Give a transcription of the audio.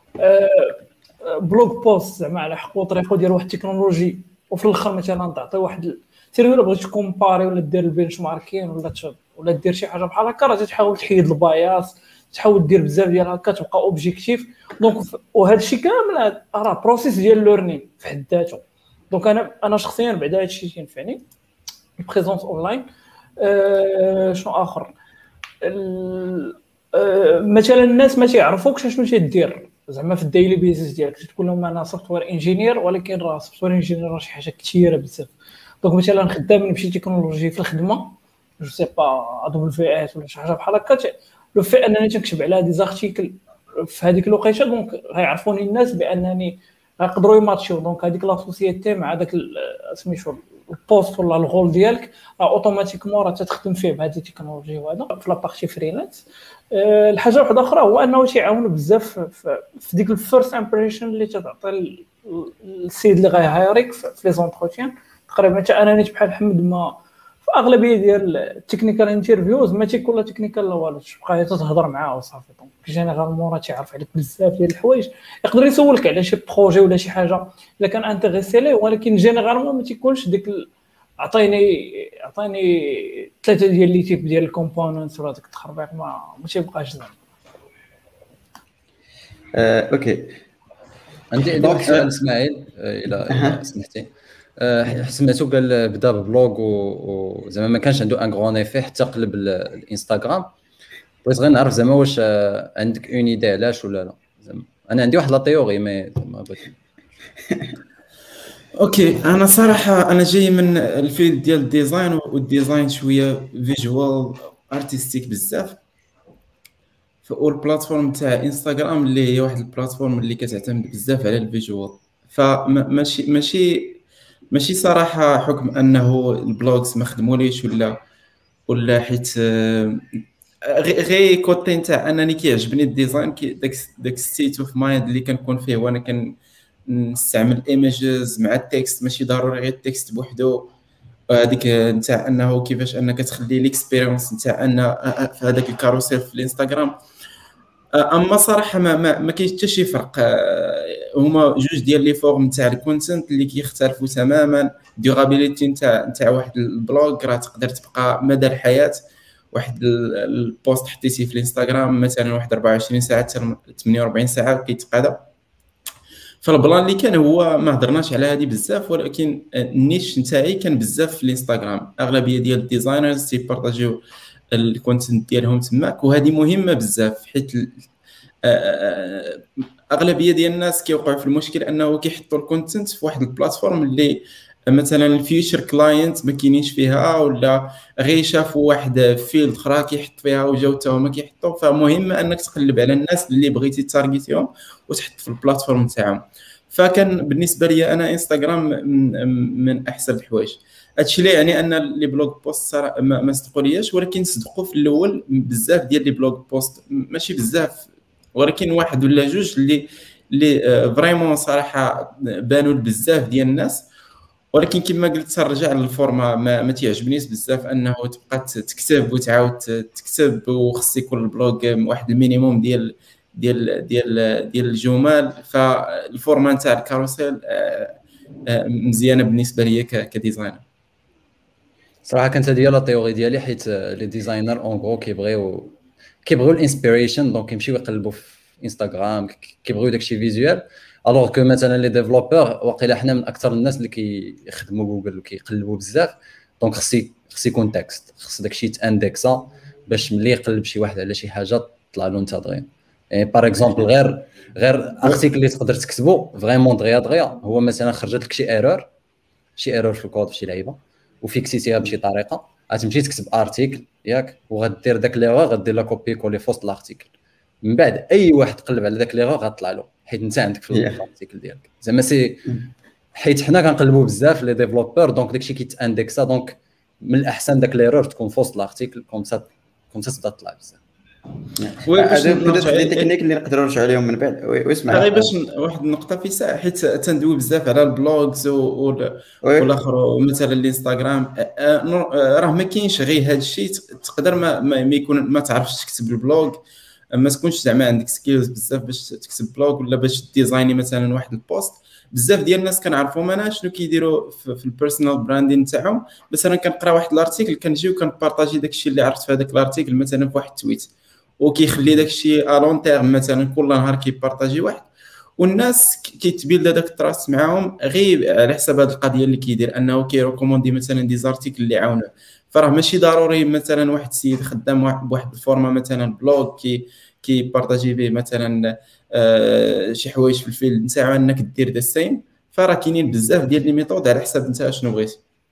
آه بلوغ بوست زعما على حق وطريقه ديال واحد التكنولوجي وفي الآخر مثلا تعطي واحد سير إلا بغيتي تكومباري ولا دير البنش ماركين ولا ولا دير شي حاجة بحال هكا راه تحاول تحيد الباياس تحاول دير بزاف ديال هكا تبقى اوبجيكتيف دونك وهذا الشيء كامل راه بروسيس ديال لورنين في حد ذاته. دونك أنا أنا شخصيا بعدا هذا الشيء تينفعني البريزونس اونلاين أه شنو آخر؟ أه مثلا الناس ما تيعرفوكش شنو تدير. زعما في الديلي بيزنس ديالك. تقول لهم أنا سوفت وير انجينير ولكن راه سوفت وير انجينير شي حاجة كثيرة بزاف. دونك مثلا خدام نمشي تكنولوجي في الخدمة جو سي با دبل في اس ولا شي حاجة بحال هكا لو في أنني تنكتب على دي زارتيكل في هذيك الوقيته دونك غيعرفوني الناس بأنني غيقدروا يماتشيو دونك هذيك لا سوسيتي مع داك سميتو البوست ولا الغول ديالك راه اوتوماتيكمون راه تخدم فيه بهذه التكنولوجي وهذا في لابارتي فريلانس أه الحاجة واحدة أخرى هو أنه تيعاون بزاف في ديك الفيرست امبريشن اللي تتعطي السيد اللي غيهايريك في لي زونتروتيان تقريبا حتى أنا نيت بحال حمد ما أغلبية ديال التكنيكال انترفيوز ما تيكون لا تكنيكال لا والو. تبقى تهضر معاه وصافي. دونك جينيرالمون راه تيعرف عليك بزاف ديال الحوايج. يقدر يسولك على شي بروجي ولا شي حاجة. إلا كان انتريسي ليه ولكن جينيرالمون ما تيكونش ديك عطيني عطيني ثلاثة ديال لي تيب ديال الكومبوننتس ولا داك التخربيق ما ما تيبقاش زعما. آه، أوكي. عندي عندي واحد السؤال إسماعيل. آه، إلى سمحتي. آه، سمعتو قال بدا ببلوغ وزعما ما كانش عنده ان غرون ايفي حتى قلب الانستغرام. بغيت غير نعرف زعما واش عندك اون ايدي علاش ولا لا. زعما أنا عندي واحد لا تيوري مي زعما أوكي أنا صراحة أنا جاي من الفيلد ديال الديزاين والديزاين شوية فيجوال ارتستيك بزاف. والبلاتفورم تاع انستغرام اللي هي واحد البلاتفورم اللي كتعتمد بزاف على الفيجوال فماشي ماشي ماشي صراحة حكم أنه البلوجز ما خدموليش ولا ولا حيت غير كوتي نتاع أنني كيعجبني الديزاين كي داك داك ستيت اوف مايند اللي كنكون فيه وأنا كن نستعمل ايمجز مع التكست ماشي ضروري غير التكست بوحدو. هذيك نتاع أنه كيفاش أنك تخلي ليكسبيريونس نتاع ان في هذاك الكاروسيل في الإنستغرام. أما صراحة ما ما, ما كاينش حتى شي فرق. هما جوج ديال لي فورم نتاع الكونتنت اللي كيختلفوا تماما. ديورابيليتي نتاع نتاع واحد البلوغ راه تقدر تبقى مدى الحياة. واحد البوست حطيتيه في الإنستغرام مثلا واحد 24 ساعة حتى 48 ساعة كيتقادى فالبلان اللي كان هو ما هضرناش على هذه بزاف ولكن النيش نتاعي كان بزاف في الإنستغرام. أغلبية ديال الديزاينرز تيبارطاجيو الكونتنت ديالهم تماك وهذه مهمة بزاف حيت أغلبية ديال الناس كيوقعوا في المشكل أنه كيحطوا الكونتنت في واحد البلاتفورم اللي مثلا الفيوتشر كلاينت ما كاينينش فيها ولا غير شافوا واحد فيلد أخرى كيحط فيها وجاو حتى هما كيحطوا. فمهم أنك تقلب على الناس اللي بغيتي تارجيتيهم وتحط في البلاتفورم تاعهم. فكان بالنسبة لي أنا انستغرام من, من أحسن الحوايج. هادشي لا يعني أن لي بلوغ بوست ما, ما صدقوا لياش ولكن صدقوا في الأول بزاف ديال لي بلوغ بوست ماشي بزاف ولكن واحد ولا جوج اللي اللي فريمون صراحة بانوا بزاف ديال الناس. ولكن كما قلت ترجع للفورما ما, ما تيعجبنيش بزاف أنه تبقى تكتب وتعاود تكتب وخص يكون البلوغ واحد المينيموم ديال ديال ديال ديال الجمل فالفورما نتاع الكاروسيل مزيانة بالنسبة ليا كديزاينر. صراحة كانت هذه لا تيوري ديالي حيت لي ديزاينر اون غرو كيبغيو كيبغيو الانسبيريشن دونك يمشيو يقلبوا في انستغرام كيبغيو داكشي فيزوال. الوغ كو مثلا لي ديفلوبور واقيلا حنا من أكثر الناس اللي كيخدموا جوجل وكيقلبوا بزاف دونك خصي خص يكون تكست خص داكشي تاندكسا باش ملي يقلب شي واحد على شي حاجة طلع له انتظرين يعني باغ اكزومبل غير غير ارتيكل اللي تقدر تكتبو فريمون دغيا دغيا هو مثلا خرجت لك شي ايرور شي ايرور في الكود في شي لعيبة. وفيكسيتيها بشي طريقة. غتمشي تكتب ارتيكل ياك وغدير داك ليغور غدير لا كوبي كولي في وسط الارتيكل من بعد أي واحد قلب على داك ليغور غطلع له حيت أنت عندك في الارتيكل ديالك. زعما سي حيت حنا كنقلبوا بزاف لي ديفلوبور دونك داكشي كيتأندكسا دونك من الأحسن داك ليرور تكون في وسط الارتيكل كوم سا كوم سا تبدا تطلع بزاف. هذا بدات لي تكنيك اللي نقدروا نرجعوا عليهم من بعد. واسمع. غير باش واحد النقطة في ساعة حيت تندوي بزاف على البلوجز والآخر مثلا الإنستغرام. راه ما كاينش غير هذا الشيء تقدر ما, ما يكون ما تعرفش تكتب البلوج ما تكونش زعما عندك سكيلز بزاف باش تكتب بلوج ولا باش ديزايني مثلا واحد البوست بزاف ديال الناس كنعرفهم أنا شنو كيديروا في, في البيرسونال براندين تاعهم. مثلا كنقرأ واحد الارتيكل كنجي وكنبارطاجي داك الشيء اللي عرفت في هذاك الارتيكل مثلا في واحد التويت وكيخلي داك الشيء الون تيرم مثلا كل نهار كيبارطاجي واحد. والناس كيتبيل داك التراست معاهم غير على حساب هذه القضية اللي كيدير أنه كيريكوموندي مثلا دي زارتيكل اللي يعاونوه فراه ماشي ضروري مثلا واحد السيد خدام بواحد الفورما مثلا بلوغ كي كيبارطاجي به مثلا آه شي حوايج في الفيلد. نتاعو انك دير ذا سيم فراه كاينين بزاف ديال لي ميثود على حساب نتا شنو بغيتي.